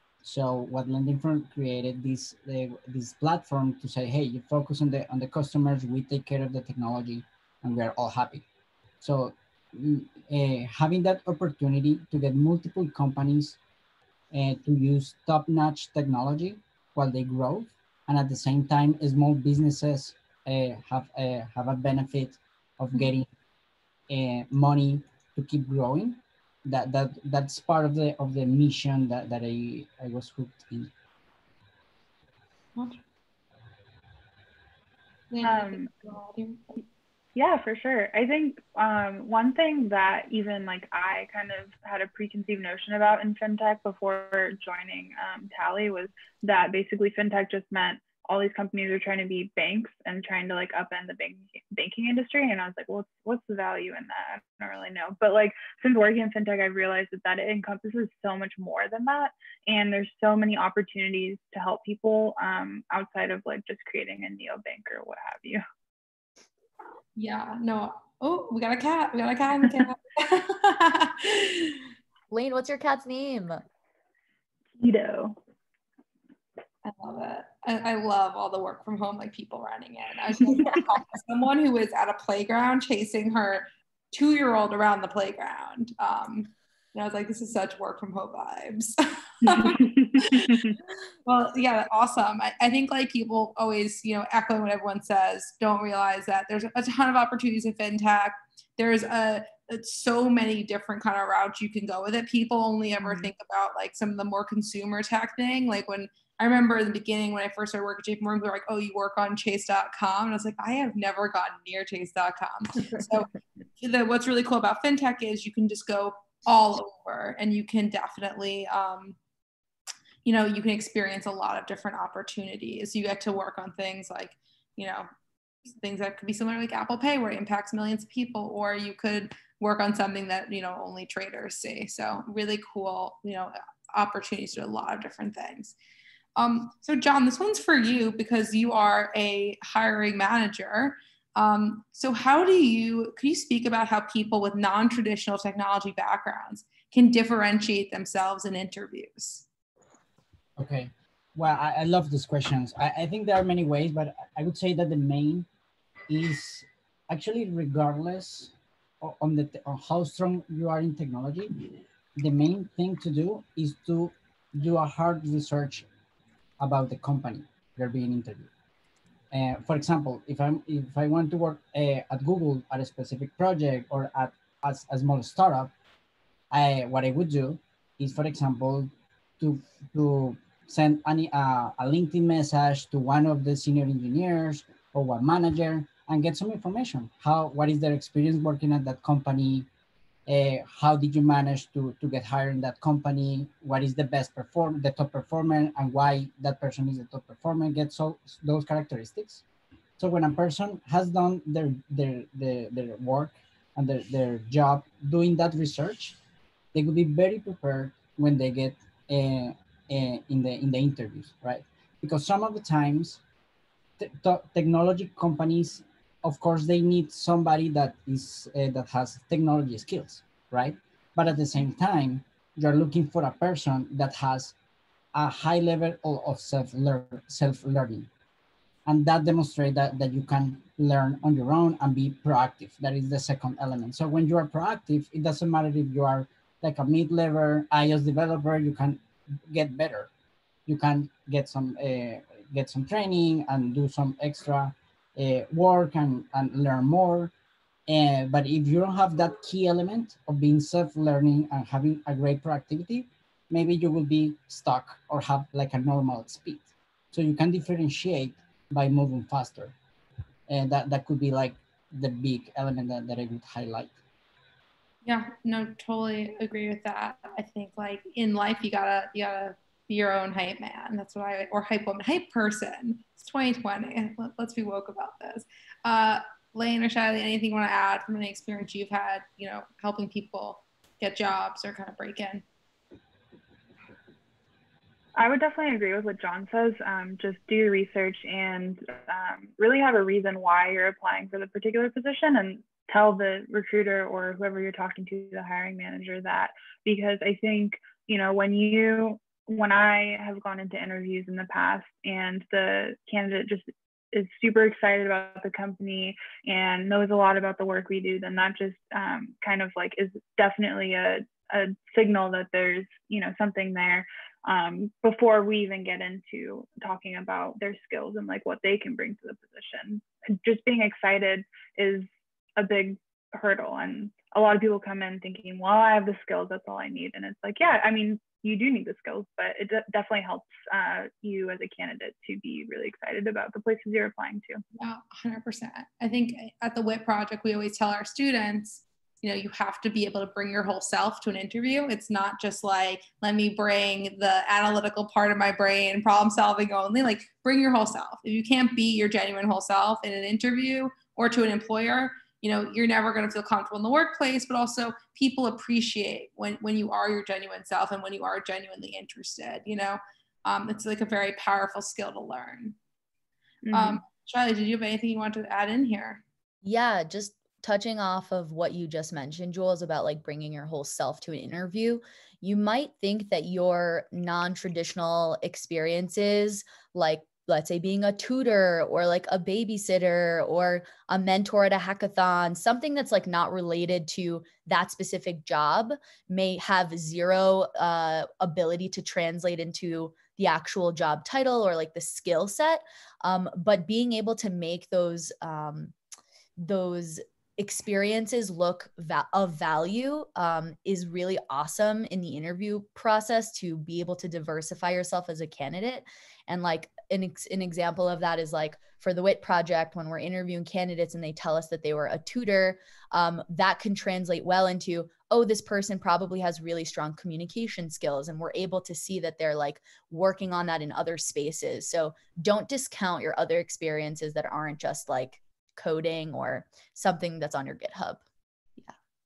So what LendingFront created this uh, this platform to say, hey, you focus on the on the customers, we take care of the technology, and we are all happy. So uh, having that opportunity to get multiple companies uh, to use top-notch technology while they grow, and at the same time, small businesses uh, have uh, have a benefit of getting uh, money to keep growing. That that that's part of the of the mission that that I I was hooked in. Um, yeah, for sure. I think um, one thing that even like I kind of had a preconceived notion about in fintech before joining um, Tally was that basically fintech just meant all these companies are trying to be banks and trying to like upend the bank, banking industry. And I was like, well, what's, the value in that? I don't really know. But like since working in fintech, I realized that, that it encompasses so much more than that. And there's so many opportunities to help people um, outside of like just creating a neobank or what have you. Yeah, no. Oh, we got a cat. We got a cat in the cat. Layne, what's your cat's name? Tito. I love it. I, I, love all the work from home, like people running in. I was like, someone who was at a playground chasing her two year old around the playground. Um, and I was like, this is such work from home vibes. well, yeah, awesome. I, I, think like people always, you know, echoing what everyone says, don't realize that there's a ton of opportunities in fintech. There's a, so many different kind of routes you can go with it. People only ever mm-hmm. think about like some of the more consumer tech thing, like when I remember in the beginning when I first started working at JP Morgan, they were like, oh, you work on chase.com. And I was like, I have never gotten near chase.com. so the, what's really cool about fintech is you can just go all over and you can definitely, um, you know, you can experience a lot of different opportunities. You get to work on things like, you know, things that could be similar like Apple Pay where it impacts millions of people, or you could work on something that, you know, only traders see. So really cool, you know, opportunities to do a lot of different things. Um, so, John, this one's for you because you are a hiring manager. Um, so how do you, could you speak about how people with non-traditional technology backgrounds can differentiate themselves in interviews? Okay. Well, I, I love these questions. I, I think there are many ways, but I would say that the main is actually regardless on the on how strong you are in technology, the main thing to do is to do a hard research about the company you're being interviewed. Uh, for example, if I'm if I want to work uh, at Google at a specific project or at as a small startup, I, what I would do is, for example, to to send any uh, a LinkedIn message to one of the senior engineers or one manager and get some information. How what is their experience working at that company? Uh, how did you manage to, to get hired in that company? What is the best perform, the top performer, and why that person is the top performer? Get so those characteristics. So when a person has done their their their, their work and their, their job doing that research, they could be very prepared when they get uh, uh, in the in the interviews, right? Because some of the times, technology companies of course they need somebody that is uh, that has technology skills right? But at the same time you're looking for a person that has a high level of self learn self learning and that demonstrates that, that you can learn on your own and be proactive. That is the second element. So when you are proactive it doesn't matter if you are like a mid-level ios developer you can get better. You can get some uh, get some training and do some extra uh, work and, and learn more. Uh, but if you don't have that key element of being self-learning and having a great productivity, maybe you will be stuck or have like a normal speed. So you can differentiate by moving faster. And that, that could be like the big element that, that I would highlight. Yeah, no, totally agree with that. I think like in life, you gotta, you gotta your own hype man. That's what I, or hype woman, hype person. It's 2020. Let, us be woke about this. Uh, Layne or Shylee, anything you want to add from any experience you've had, you know, helping people get jobs or kind of break in? I would definitely agree with what John says. Um, just do your research and um, really have a reason why you're applying for the particular position and tell the recruiter or whoever you're talking to, the hiring manager, that because I think, you know, when you when I have gone into interviews in the past and the candidate just is super excited about the company and knows a lot about the work we do, then that just um, kind of like is definitely a, a signal that there's you know something there um, before we even get into talking about their skills and like what they can bring to the position. Just being excited is a big hurdle and a lot of people come in thinking well i have the skills that's all i need and it's like yeah i mean you do need the skills, but it de- definitely helps uh, you as a candidate to be really excited about the places you're applying to. Yeah, 100%. I think at the WIT project, we always tell our students, you know, you have to be able to bring your whole self to an interview. It's not just like, let me bring the analytical part of my brain, problem solving only. Like, bring your whole self. If you can't be your genuine whole self in an interview or to an employer, you know you're never going to feel comfortable in the workplace but also people appreciate when when you are your genuine self and when you are genuinely interested you know? Um, it's like a very powerful skill to learn. Mm-hmm. um, Shylee did you have anything you want to add in here? Yeah just touching off of what you just mentioned jules about like bringing your whole self to an interview you might think that your non-traditional experiences like let's say being a tutor or like a babysitter or a mentor at a hackathon something that's like not related to that specific job may have zero uh, ability to translate into the actual job title or like the skill set. Um, but being able to make those um, those experiences look va- of value um, is really awesome in the interview process to be able to diversify yourself as a candidate and like an, ex- an example of that is like for the WIT project, when we're interviewing candidates and they tell us that they were a tutor, um, that can translate well into, oh, this person probably has really strong communication skills. And we're able to see that they're like working on that in other spaces. So don't discount your other experiences that aren't just like coding or something that's on your GitHub. Yeah.